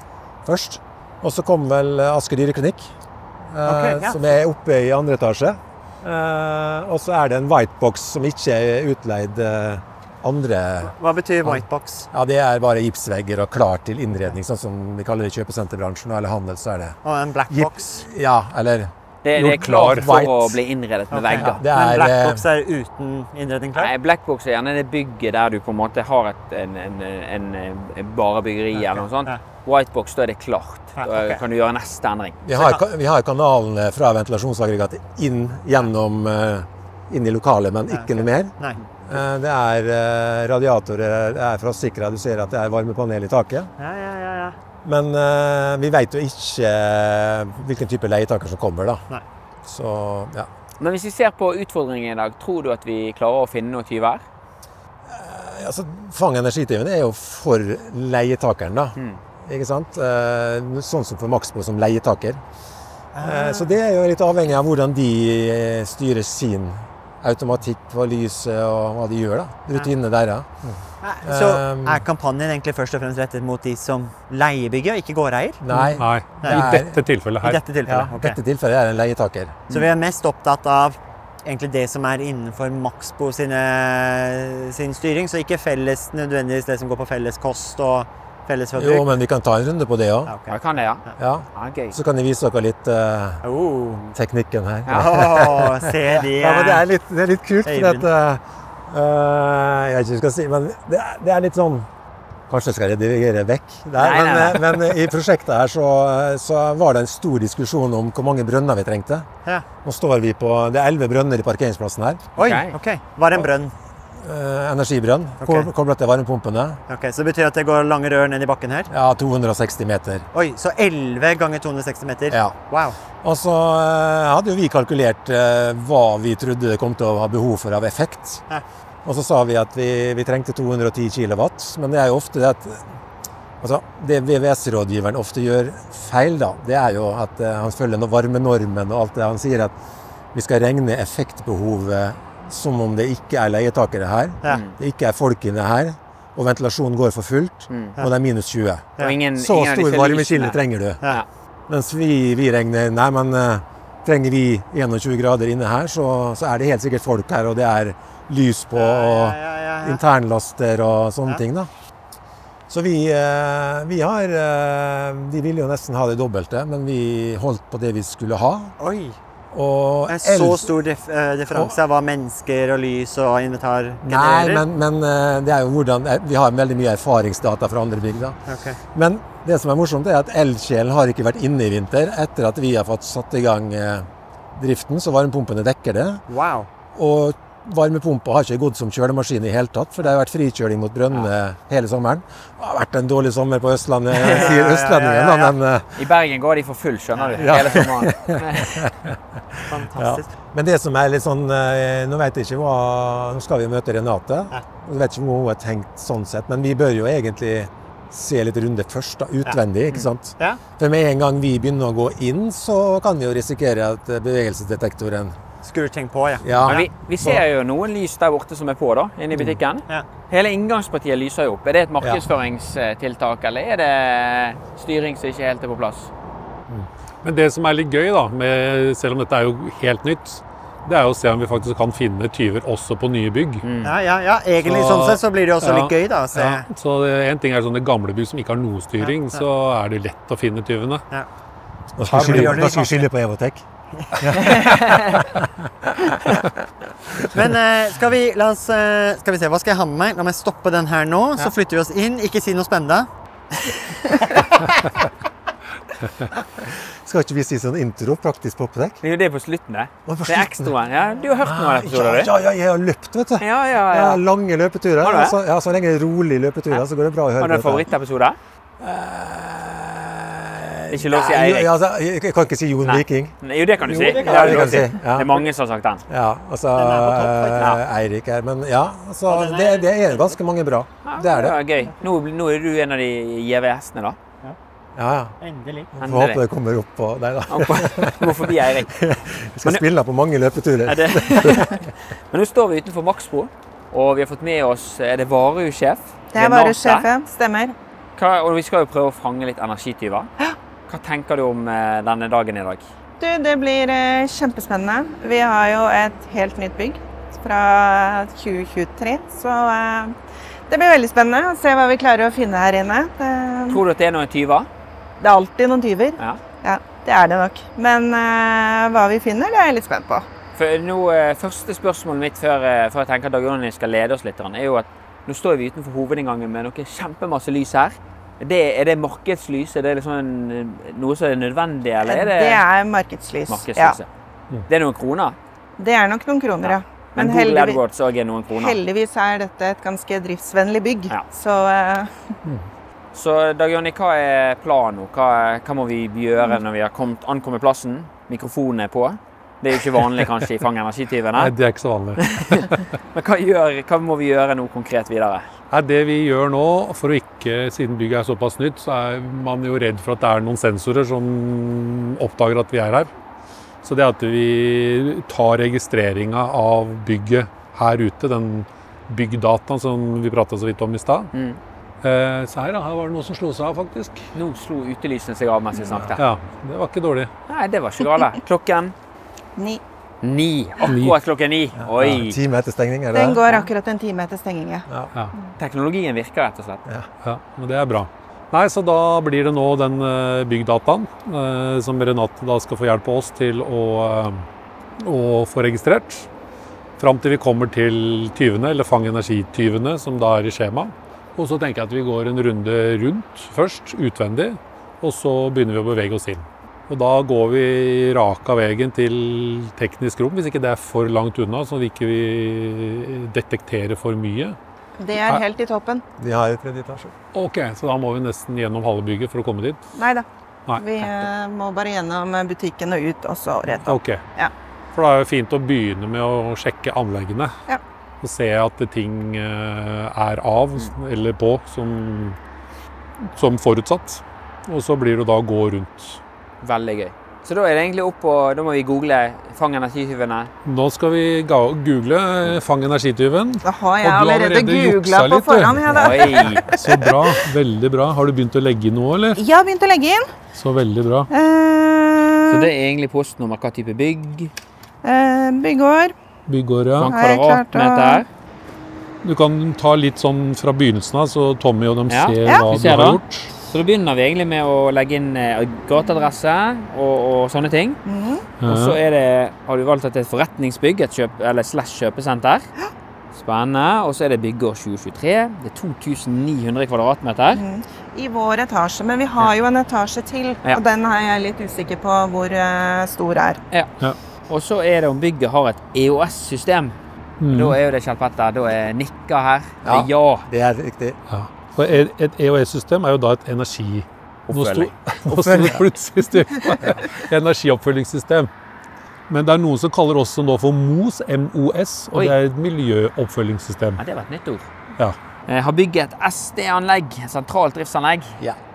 først. Og så kom vel Asker dyreklinikk, eh, Ok, ja. som er oppe i andre etasje. Eh, og så er det en whitebox som ikke er utleid eh, andre Hva betyr whitebox? Ja, det er bare gipsvegger og klar til innredning, sånn som vi kaller det i kjøpesenterbransjen. Eller handel, så er det Og en Jip. blackbox? Ja, eller Det, det er Gjort klart klar, for white. å bli innredet Ok. med ja, vegger. Det Men er eh, blackbox er uten innredning klar? Nei, Blackbox er gjerne det bygget der du på en måte har et, en, en, en, en bare byggeri eller noe Ja. sånt. Whitebox, da er det klart. Ja, Da ok. kan du gjøre neste endring. Vi har, ka- vi har kanalene fra ventilasjonsaggregatet inn gjennom eh, inn i lokalet, men ikke noe mer. Nei. Eh, Det er eh, radiatorer det er frostsikra. Du ser at det er varmepanel i taket. Ja, ja, ja, ja. Men eh, vi veit jo ikke eh, hvilken type leietaker som kommer, da. Nei. Så ja. Men hvis vi ser på utfordringen i dag, tror du at vi klarer å finne noen tyver? Altså, Fang energitimen er jo for leietakeren, da. Mm. Ikke sant? Eh, Sånn som for Maxbo som leietaker. Eh, Så det er jo litt avhengig av hvordan de eh, styrer sin automatikk på lyset og hva de gjør, da. Rutinene deres. Så Um, er kampanjen egentlig først og fremst rettet mot de som leiebygger og ikke gårdeier? Nei. Nei, i Nei. dette tilfellet I her. dette Ja, tilfellet? Mm. ok. dette tilfellet er det en leietaker. Så vi er mest opptatt av egentlig det som er innenfor Maxbo sine, sin styring, så ikke felles nødvendigvis det som går på felles kost og felles Jo, forbruk. men vi kan ta en runde på det òg. Ja, ok. Ja, kan det, ja. Ja. ja gøy. Så kan jeg vise dere litt eh, Oh. teknikken her. Åh, se de Ja, men det er litt, det er litt kult, for Øyvind. at eh, Jeg vet ikke hva jeg skal si, men det er, det er litt sånn Kanskje skal jeg dirigere vekk der, Nei, men, nei, eh, men i prosjektet her så, så var det en stor diskusjon om hvor mange brønner vi trengte. Ja. Nå står vi på Det er elleve brønner i parkeringsplassen her. Oi, Ok. ok. Var en brønn. Eh, energibrønn Ok. ko- koblet til varmepumpene. Ok, Så det betyr at det går lange rør ned i bakken her? Ja, 260 meter. Oi, så 11 ganger 260 meter? Ja. Wow. Og så eh, hadde jo vi kalkulert eh, hva vi trodde det kom til å ha behov for av effekt. Ja. Og så sa vi at vi, vi trengte 210 kilowatt, men det er jo ofte det at Altså, det VVS-rådgiveren ofte gjør feil, da, det er jo at eh, han følger no- varmenormen og alt det. Han sier at vi skal regne effektbehovet som om det ikke er leietakere her, Ja. det ikke er folk inne her, og ventilasjonen går for fullt, og det er minus 20. Og ingen, Så ingen av disse stor varmekilde lysene- trenger du. Ja. Mens vi, vi regner Nei, men eh, trenger vi 21 grader inne her, så, så er det helt sikkert folk her, og det er lys på, Ja, og ja, ja, ja. internlaster og sånne Ja. ting, da. Så vi, eh, vi har eh, De ville jo nesten ha det dobbelte, men vi holdt på det vi skulle ha. Oi. Og En så el- stor dif eh, differanse av hva mennesker og lys og inventar Nei, genererer? men, men eh, det er jo hvordan eh, Vi har veldig mye erfaringsdata fra andre bygder. Ok. Men det som er morsomt, er at elkjelen har ikke vært inne i vinter. Etter at vi har fått satt i gang eh, driften, så varmepumpene dekker det. Wow. Og varmepumpa har ikke gått som kjølemaskin i hele tatt, for det har vært frikjøling mot brønnene hele sommeren. Det har vært en dårlig sommer på Østlandet, ja, sier ja, østlendingen, ja, ja. da, men eh, I Bergen går de for full, skjønner du. Ja. Hele sommeren. ja. Fantastisk. Men det som er litt sånn eh, Nå vet jeg ikke hva Nå skal vi jo møte Renate. og Jeg vet ikke hva hun har tenkt sånn sett, men vi bør jo egentlig se litt runde først, da, utvendig. ikke sant? Ja. For med en gang vi begynner å gå inn, så kan vi jo risikere at eh, bevegelsesdetektoren skrur ting på, ja. Ja. Men vi, vi ser jo noen lys der borte som er på, da, Mm. inne i butikken. Ja. Hele inngangspartiet lyser jo opp. Er det et markedsføringstiltak, eller er det styring som ikke helt er på plass? Men det som er litt gøy, da, med, selv om dette er jo helt nytt, det er jo å se om vi faktisk kan finne tyver også på nye bygg. Mm. Ja, ja, ja. Egentlig Så- sånn sett så blir det jo også litt Ja. gøy, da. å Se. Ja, så en ting er sånne gamle bygg som ikke har noe styring, så er det lett å finne tyvene. Da skal vi Her blir skylde- det da skal vi skylde på Evotech. Men eh, skal, vi, la oss, eh, skal vi se, hva skal jeg ha med meg? La meg stoppe den her nå, så flytter vi oss inn. Ikke si noe spennende. Skal ikke vi si sånn intro, praktisk på Evotech? Det er jo det på slutten, det. Å, på Det er slutten. ekstraen. Ja, du har hørt noen episoder, Ja, du? ja, ja, jeg har løpt, vet du. Ja, ja, Jeg ja. har lange løpeturer. Har du det? Altså, ja, så lenge det er rolige løpeturer, så går det bra å høre Har du på en dette. favorittepisode? Ikke lov å si Eh, Nei, Eirik. Ja, altså, jeg jeg kan ikke si Jon Nei. Viking. Jo, det kan du Jo, si. det kan Ja, jeg. du kan si. Ja. Det er mange som har sagt den. Ja, altså Den er på topp, faktisk. eh, Eirik her. Men ja, altså, Ja, den er- det, det er ganske mange bra. Det er det. Ja, gøy. Nå, blir- nå er du en av de gjeve hestene, da. Ja, ja. Endelig. Får håpe det kommer opp på Nei da. Du må forbi Eirik. Jeg skal spille på mange Er løpeturer. det... Men nå står vi utenfor Maxbo, og vi har fått med oss Er det varehussjef? Det er Renate. varesjefen. Stemmer. Hva- Og vi skal jo prøve å fange litt energityver. Hva tenker du om eh, denne dagen i dag? Du, det blir eh, kjempespennende. Vi har jo et helt nytt bygg fra 2023, så eh, det blir veldig spennende å se hva vi klarer å finne her inne. Det, Tror du at det er noen tyver? det er alltid noen tyver. Ja. Det er det nok. Men eh, hva vi finner, det er jeg litt spent på. For nå, eh, første spørsmålet mitt før, eh, før jeg tenker at Dag Jonny skal lede oss litt, er jo at nå står vi utenfor hovedinngangen med noe kjempemasse lys her. Det, er det markedslys? Er det liksom en, noe som er nødvendig, eller er det, Det er markedslys. Ja. markedslyset? Det er noen kroner. Det er nok noen kroner, ja. Men, Men Google heldigvis- AdWords også er noen kroner. Heldigvis er dette et ganske driftsvennlig bygg, Ja. så eh, Så Dag Jonny, hva er planen nå? Hva, hva må vi gjøre når vi har kommet, ankommet plassen? Mikrofonen er på. Det er jo ikke vanlig kanskje i Fang Energityvene. Nei, det er ikke så vanlig. Men hva, gjør, hva må vi gjøre nå konkret videre? Nei, det vi gjør nå, for å ikke, siden bygget er såpass nytt, så er man jo redd for at det er noen sensorer som oppdager at vi er her. Så det at vi tar registreringa av bygget her ute, den byggdataen som vi prata så vidt om i stad. Mm. Eh, se her, da. Her var det noen som slo seg av, faktisk. Nå slo utelysene seg av mens vi snakket. Ja, Det var ikke dårlig. Nei, det var ikke gale. Klokken ni. ni. Akkurat klokken ni. Ja, Oi. Time etter stengning, er det Den det? går akkurat en time etter stenging. ja. Teknologien virker rett og slett. Ja, men det er bra. Nei, så da blir det nå den eh, byggdataen eh, som Renate da skal få hjelpe oss til å, eh, å få registrert. Fram til vi kommer til tyvene, eller Fang Energi-tyvene, som da er i skjema. Og så tenker jeg at vi går en runde rundt først, utvendig, og så begynner vi å bevege oss inn. Og da går vi rak av veien til teknisk rom, hvis ikke det er for langt unna, så vi ikke vi detekterer for mye. Det er helt i toppen. Vi har jo tredje etasje. Ok, så da må vi nesten gjennom halve bygget for å komme dit. Nei da. Nei. Vi eh, må bare gjennom butikken og ut, og så rett opp. Ok. Ja. For da er det fint å begynne med å sjekke anleggene. Ja. Og se at det ting eh, er av Mm. eller på som, som forutsatt. Og så blir det da å gå rundt. Veldig gøy. Så da er det egentlig opp og da må vi google Fang Energityvene. Nå skal vi ga google Fang energityven. Da har Og jeg du har allerede allerede googla juksa på litt, du. forhånd. Jeg, da. Oi. Så bra. Veldig bra. Har du begynt å legge noe, eller? jeg har begynt å legge inn. Så veldig bra. Eh, Så det er egentlig postnummer, hva type bygg, Sånn eh, byggår. Byggår, ja. hva Har jeg klart å- kvadratmeter. Du kan ta litt sånn fra begynnelsen av, så Tommy og dem Ja. ser Ja. hva Vi du ser har det. gjort. Så da begynner vi egentlig med å legge inn eh, gateadresse og, og sånne ting. Mhm. Og så er det, har du valgt at det er et forretningsbygg, et kjøp, eller slash kjøpesenter. Spennende. Og så er det byggeår 2023. Det er 2900 kvadratmeter. mm. I vår etasje, men vi har jo en etasje til. Ja. Og den er jeg litt usikker på hvor eh, stor er. Og så er det om bygget har et EOS-system. Mm. Da er jo det Kjell Petter. Da er nikka her. Ja. Ja. Det er riktig. Ja. For et et EOS-system er jo da et energi... Nå sto- Oppfølging. Nå sto det plutselig stille. Energioppfølgingssystem. Men det er noen som kaller oss nå for MOS, MOS, og Oi. det er et miljøoppfølgingssystem. Ja, det var et nytt ord. Ja. Eh, Har bygget et SD-anlegg, sentralt driftsanlegg. Ja.